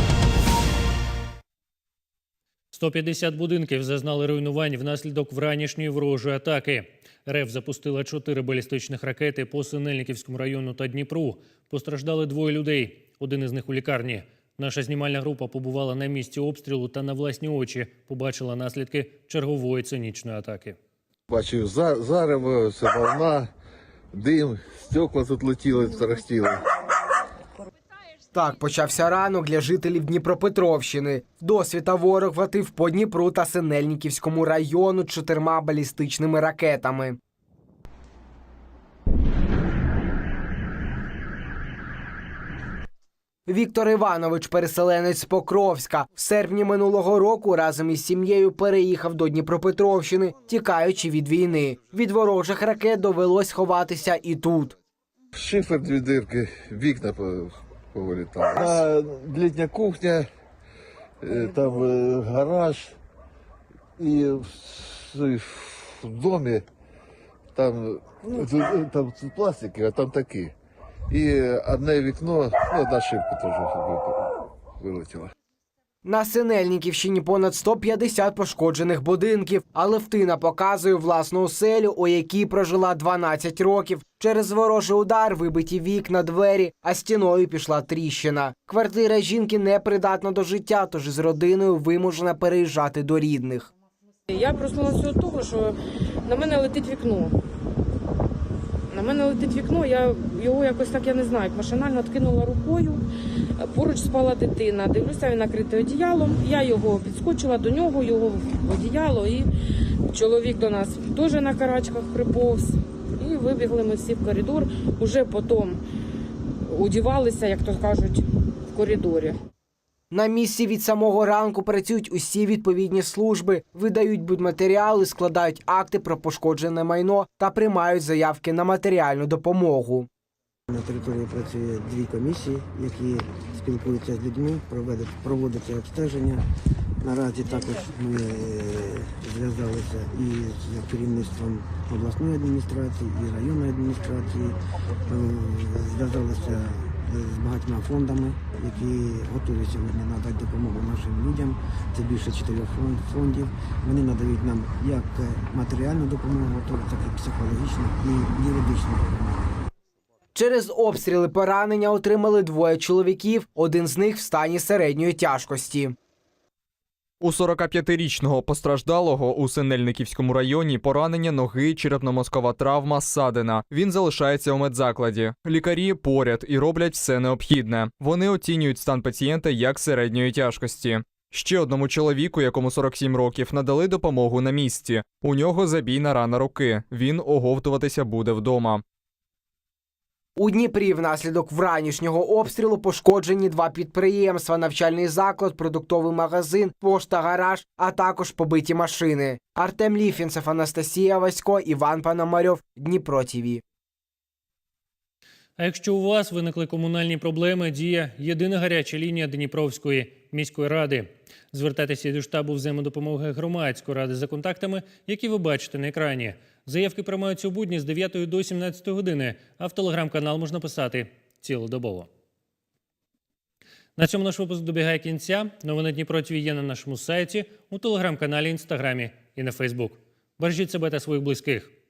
150 будинків зазнали руйнувань внаслідок вранішньої ворожої атаки. РФ запустила чотири балістичних ракети по Синельниківському району та Дніпру. Постраждали двоє людей. Один із них у лікарні. Наша знімальна група побувала на місці обстрілу та на власні очі побачила наслідки чергової цинічної атаки. Бачив за- зарево, це волна, дим, стекла тут летіли, тарахтіли. Так почався ранок для жителів Дніпропетровщини. Досвіта ворог вгатив по Дніпру та Синельниківському району чотирма балістичними ракетами. Віктор Іванович, переселенець з Покровська, в серпні минулого року разом із сім'єю переїхав до Дніпропетровщини, тікаючи від війни. Від ворожих ракет довелось ховатися і тут. Шифер дві дирки, вікна по- повилітали. А літня кухня, е, там е, гараж і в, в домі там, е, е, там пластики, а там такі. І одне вікно, ну, одна шибка теж вилетіла. На Синельниківщині понад 150 пошкоджених будинків, а Левтина показує власну оселю, у якій прожила 12 років. Через ворожий удар вибиті вікна, двері, а стіною пішла тріщина. Квартира жінки непридатна до життя, тож із родиною вимушена переїжджати до рідних. Я проснулася від того, що на мене летить вікно. На мене летить вікно, я його якось так я не знаю, машинально відкинула рукою. Поруч спала дитина. Дивлюся, він накритий одіялом. Я його підскочила до нього, його одіяло, і чоловік до нас теж на карачках приповз. І вибігли ми всі в коридор. Уже потім удівалися, як то кажуть, в коридорі. На місці від самого ранку працюють усі відповідні служби, видають будматеріали, складають акти про пошкоджене майно та приймають заявки на матеріальну допомогу. На території працює дві комісії, які спілкуються з людьми, проводять, проводиться обстеження. Наразі також ми е, зв'язалися і з керівництвом обласної адміністрації, і районної адміністрації, Е, зв'язалися з багатьма фондами, які готові сьогодні надати допомогу нашим людям. Це більше чотирьох фондів. Вони надають нам як е, матеріальну допомогу, так і психологічну і юридичну допомогу. Через обстріли поранення отримали двоє чоловіків, один з них в стані середньої тяжкості. У 45-річного постраждалого у Синельниківському районі поранення ноги, черепно-мозкова травма, ссадина. Він залишається у медзакладі. Лікарі поряд і роблять все необхідне. Вони оцінюють стан пацієнта як середньої тяжкості. Ще одному чоловіку, якому 47 років, надали допомогу на місці. У нього забійна рана руки. Він оговтуватися буде вдома. У Дніпрі внаслідок вранішнього обстрілу пошкоджені два підприємства: навчальний заклад, продуктовий магазин, пошта, гараж, а також побиті машини. Артем Ліфінцев, Анастасія Васько, Іван Пономарьов, Дніпро ТІВІ. А якщо у вас виникли комунальні проблеми, діє єдина гаряча лінія Дніпровської міської ради. Звертайтеся до штабу взаємодопомоги громадської ради за контактами, які ви бачите на екрані. Заявки приймаються у будні з 9 до 17 години, а в телеграм-канал можна писати цілодобово. На цьому наш випуск добігає кінця. Новини Дніпро ТВ є на нашому сайті, у телеграм-каналі, інстаграмі і на Фейсбук. Бережіть себе та своїх близьких.